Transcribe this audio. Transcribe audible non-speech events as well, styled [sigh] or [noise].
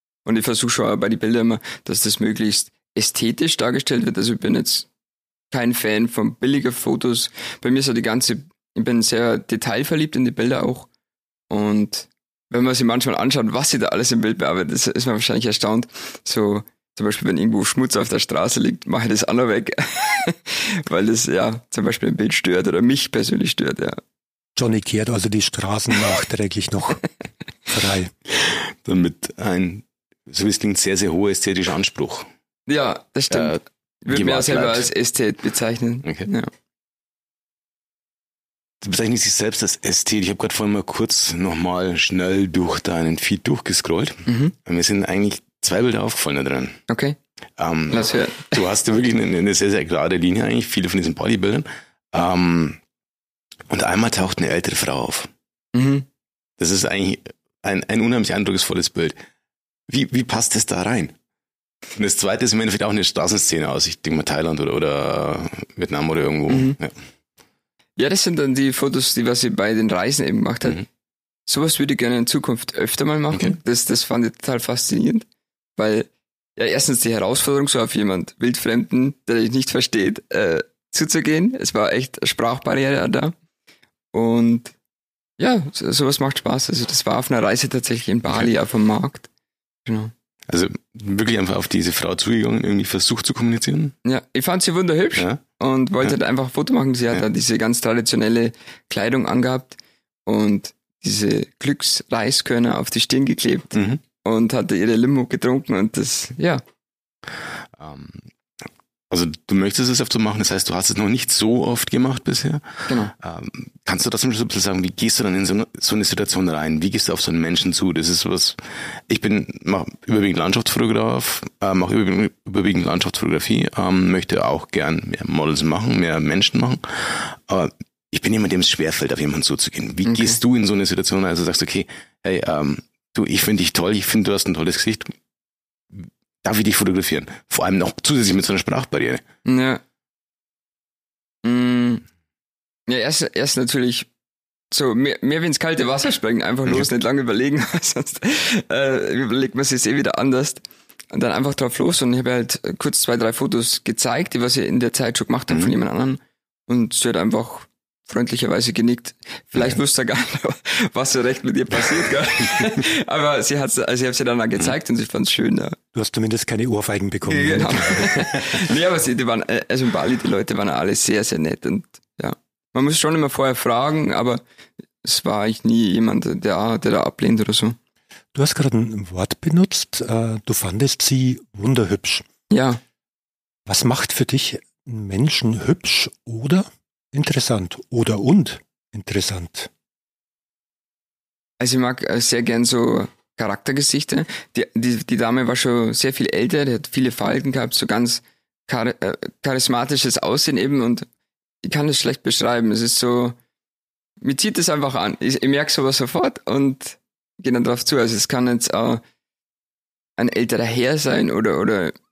Und ich versuche schon bei den Bildern immer, dass das möglichst ästhetisch dargestellt wird. Also ich bin jetzt kein Fan von billiger Fotos. Bei mir ist ja die ganze, ich bin sehr detailverliebt in die Bilder auch. Und wenn man sich manchmal anschaut, was sie da alles im Bild bearbeitet, ist, ist man wahrscheinlich erstaunt. So, zum Beispiel, wenn irgendwo Schmutz auf der Straße liegt, mache ich das auch noch weg. [laughs] Weil das ja zum Beispiel ein Bild stört oder mich persönlich stört, ja. Johnny kehrt also die Straßen nachträglich noch [laughs] frei. Damit ein, so wie es klingt, sehr, sehr hoher ästhetischer Anspruch. Ja, das stimmt. Äh, würde mich auch selber als Ästhet bezeichnen. Okay. Ja. Du bezeichnest dich selbst als Ästhet. Ich habe gerade vorhin mal kurz nochmal schnell durch deinen Feed durchgescrollt. Mhm. Mir sind eigentlich zwei Bilder aufgefallen da drin. Okay. Ähm, Lass hören. [laughs] Du hast ja wirklich eine, eine, sehr, sehr gerade Linie eigentlich, viele von diesen Bodybildern. Ähm, und einmal taucht eine ältere Frau auf. Mhm. Das ist eigentlich ein, ein unheimlich eindrucksvolles Bild. Wie, wie passt das da rein? Und das zweite ist im Endeffekt auch eine Straßenszene aus, ich denke mal Thailand oder, oder Vietnam oder irgendwo. Mhm. Ja. ja. das sind dann die Fotos, die was sie bei den Reisen eben gemacht hat. Mhm. Sowas würde ich gerne in Zukunft öfter mal machen. Okay. Das, das fand ich total faszinierend. Weil, ja, erstens die Herausforderung, so auf jemand Wildfremden, der dich nicht versteht, äh, zuzugehen. Es war echt eine Sprachbarriere da. Und ja, sowas macht Spaß. Also das war auf einer Reise tatsächlich in Bali okay. auf dem Markt. Genau. Also wirklich einfach auf diese Frau zugegangen, irgendwie versucht zu kommunizieren. Ja, ich fand sie wunderhübsch ja. und wollte ja. halt einfach ein Foto machen. Sie hat ja. da diese ganz traditionelle Kleidung angehabt und diese Glücksreiskörner auf die Stirn geklebt mhm. und hatte ihre Limo getrunken und das, ja. Ähm, also du möchtest es öfter machen, das heißt, du hast es noch nicht so oft gemacht bisher. Genau. Ähm, kannst du das ein bisschen sagen, wie gehst du dann in so eine, so eine, Situation rein? Wie gehst du auf so einen Menschen zu? Das ist was, ich bin, mach überwiegend Landschaftsfotograf, äh, mache überwiegend, überwiegend Landschaftsfotografie, ähm, möchte auch gern mehr Models machen, mehr Menschen machen. Aber ich bin jemand, dem es schwerfällt, auf jemanden zuzugehen. Wie okay. gehst du in so eine Situation, also sagst, okay, hey, ähm, du, ich finde dich toll, ich finde, du hast ein tolles Gesicht darf ich dich fotografieren? Vor allem noch zusätzlich mit so einer Sprachbarriere. Ja. Mm. Ja, erst, erst natürlich so mehr, mehr wie ins kalte Wasser springen, einfach los, nicht lange überlegen, [laughs] sonst äh, überlegt man sich eh wieder anders. Und dann einfach drauf los und ich habe halt kurz zwei, drei Fotos gezeigt, die was ich in der Zeit schon gemacht habe mhm. von jemand anderem. Und sie hat einfach freundlicherweise genickt. Vielleicht Ja. wusste er gar nicht, [laughs] was so recht mit ihr passiert, gell? [laughs] Aber sie hat's, also ich habe sie dann auch gezeigt und sie fand's schön, ja. Du hast zumindest keine Ohrfeigen bekommen. Genau. [laughs] nee, aber sie, die waren, äh, also in Bali, die Leute waren alle sehr, sehr nett und ja. Man muss schon immer vorher fragen, aber es war eigentlich nie jemand, der, der da ablehnt oder so. Du hast gerade ein Wort benutzt, äh, du fandest sie wunderhübsch. Ja, Was macht für dich einen Menschen hübsch oder interessant oder und interessant? also ich mag äh, sehr gern so Charaktergesichter. Die, die, die Dame war schon sehr viel älter, die hat viele Falten gehabt, so ganz char äh, charismatisches Aussehen eben und ich kann das schlecht beschreiben. Es ist so, mir zieht es einfach an. Ich, ich merke sowas sofort und gehe dann drauf zu. Also es kann jetzt auch ein älterer Herr sein oder, oder